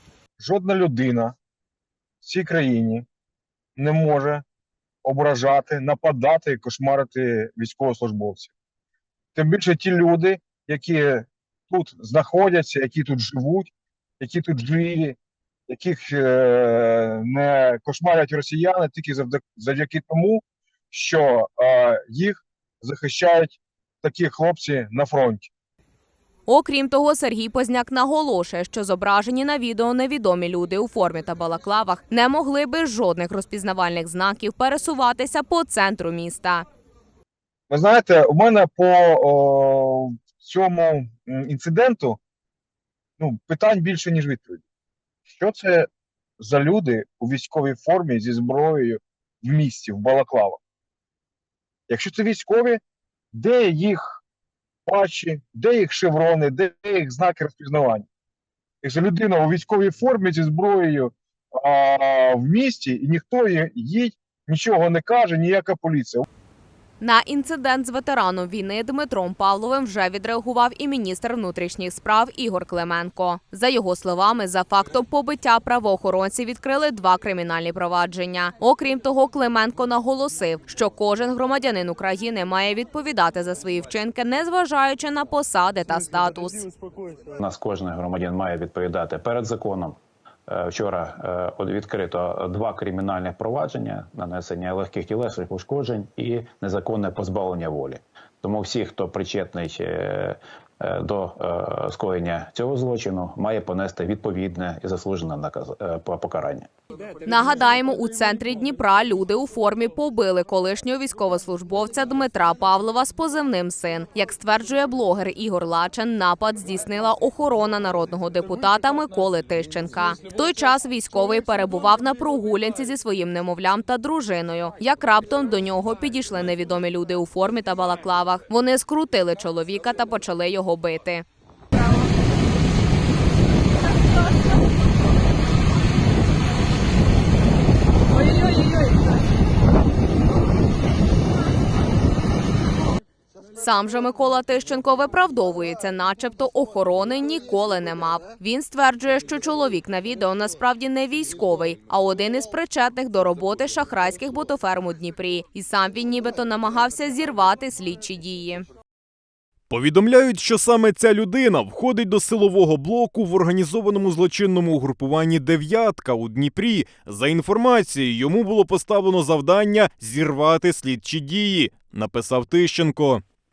жодна людина в цій країні не може ображати, нападати кошмарити військовослужбовців. Тим більше ті люди, які тут знаходяться, які тут живуть, які тут живі, яких е, не кошмарять росіяни тільки завдяки, завдяки тому, що е, їх захищають такі хлопці на фронті. Окрім того, Сергій Позняк наголошує, що зображені на відео невідомі люди у формі та балаклавах не могли без жодних розпізнавальних знаків пересуватися по центру міста. Ви знаєте, у мене по о, цьому інциденту ну, питань більше, ніж відповідей. Що це за люди у військовій формі зі зброєю в місті, в Балаклавах? Якщо це військові, де їх патчі, де їх шеврони, де їх знаки розпізнавання? Якщо людина у військовій формі зі зброєю а, в місті, і ніхто їй нічого не каже, ніяка поліція. На інцидент з ветераном війни Дмитром Павловим вже відреагував і міністр внутрішніх справ Ігор Клименко. За його словами, за фактом побиття правоохоронці відкрили два кримінальні провадження. Окрім того, Клименко наголосив, що кожен громадянин України має відповідати за свої вчинки, незважаючи на посади та статус. У нас кожен громадян має відповідати перед законом. Е, Вчора е, відкрито два кримінальних провадження, нанесення легких тілесних ушкоджень і незаконне позбавлення волі. Тому всі, хто причетний е, до скоєння цього злочину, має понести відповідне і заслужене покарання. Нагадаємо, у центрі Дніпра люди у формі побили колишнього військовослужбовця Дмитра Павлова з позивним син. Як стверджує блогер Ігор Лачен, напад здійснила охорона народного депутата Миколи Тищенка. В той час військовий перебував на прогулянці зі своїм немовлям та дружиною. Як раптом до нього підійшли невідомі люди у формі та балаклавах. Вони скрутили чоловіка та почали його бити. Сам же Микола Тищенко виправдовується, начебто охорони ніколи не мав. Він стверджує, що чоловік на відео насправді не військовий, а один із причетних до роботи шахрайських ботоферм у Дніпрі. І сам він нібито намагався зірвати слідчі дії. Повідомляють, що саме ця людина входить до силового блоку в організованому злочинному угрупуванні Дев'ятка у Дніпрі. За інформацією, йому було поставлено завдання зірвати слідчі дії, написав Тищенко.